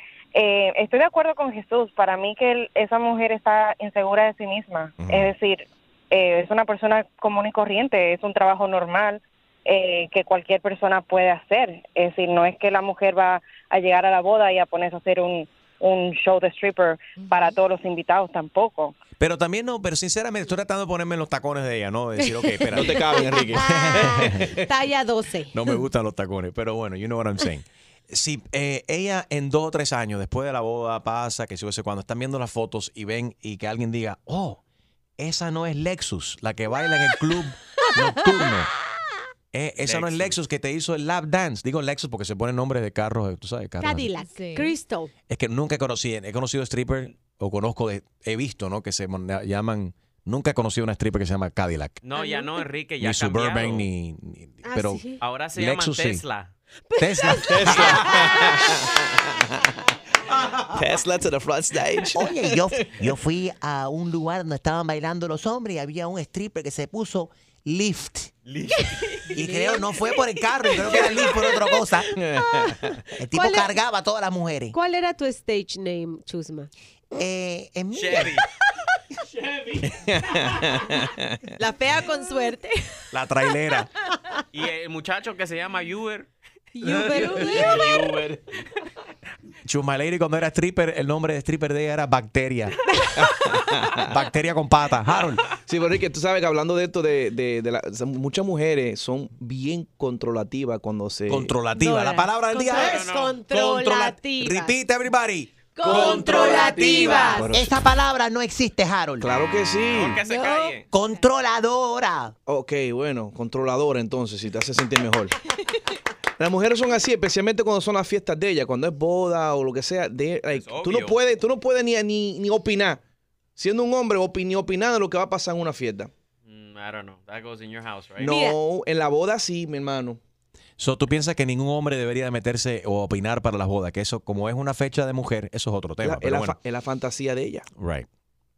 Eh, estoy de acuerdo con Jesús. Para mí que él- esa mujer está insegura de sí misma. Es decir, eh, es una persona común y corriente, es un trabajo normal eh, que cualquier persona puede hacer. Es decir, no es que la mujer va a llegar a la boda y a ponerse a hacer un, un show de stripper para todos los invitados tampoco. Pero también no, pero sinceramente estoy tratando de ponerme en los tacones de ella, ¿no? De decir, ok, espera. No te caben, Enrique. Talla 12. No me gustan los tacones, pero bueno, you know what I'm saying. Si eh, ella en dos o tres años, después de la boda, pasa, que si o sé cuando están viendo las fotos y ven y que alguien diga, oh, esa no es Lexus, la que baila en el club nocturno. Eh, esa no es Lexus que te hizo el lap dance. Digo Lexus porque se ponen nombres de carros, eh, tú sabes, carros. Cadillac, Crystal. Es que nunca conocí, he conocido stripper o conozco, de, he visto, ¿no? Que se llaman, nunca he conocido una stripper que se llama Cadillac. No, ya no, Enrique, ya ni cambiado. Suburban, ni, ni- Ah, pero Ahora se Lexus sí. llaman Tesla. Tesla. Tesla to the front stage. Oye, yo, yo fui a un lugar donde estaban bailando los hombres y había un stripper que se puso lift. Y creo no fue por el carro, creo que era lift por otra cosa. El tipo ¿Cuál es- cargaba a todas las mujeres. ¿Cuál era tu stage name, Chusma? Eh, en mi- La fea con suerte. La trailera. Y el muchacho que se llama Uber. Uber, Uber. Chuma Lady cuando era stripper, el nombre de stripper de ella era Bacteria. Bacteria con patas. Harold. Sí, pero Enrique, tú sabes que hablando de esto, de, de, de la- o sea, muchas mujeres son bien controlativas cuando se... Controlativa. La palabra del día es Controlativa. Repeat everybody. Controlativa. Esa palabra no existe, Harold. Claro que sí. Que se calle. Controladora. Ok, bueno, controladora entonces, si te hace sentir mejor. Las mujeres son así, especialmente cuando son las fiestas de ella, cuando es boda o lo que sea. de- like, tú no puedes, tú no puedes ni, ni, ni opinar. Siendo un hombre, opi- ni opinar de lo que va a pasar en una fiesta. Mm, I don't know. That goes in your house, right? No, en la boda sí, mi hermano. So, ¿Tú piensas que ningún hombre debería de meterse o opinar para las bodas? Que eso, como es una fecha de mujer, eso es otro Es tema. la, es pero la bueno. fa- es la fantasía de ella. Right.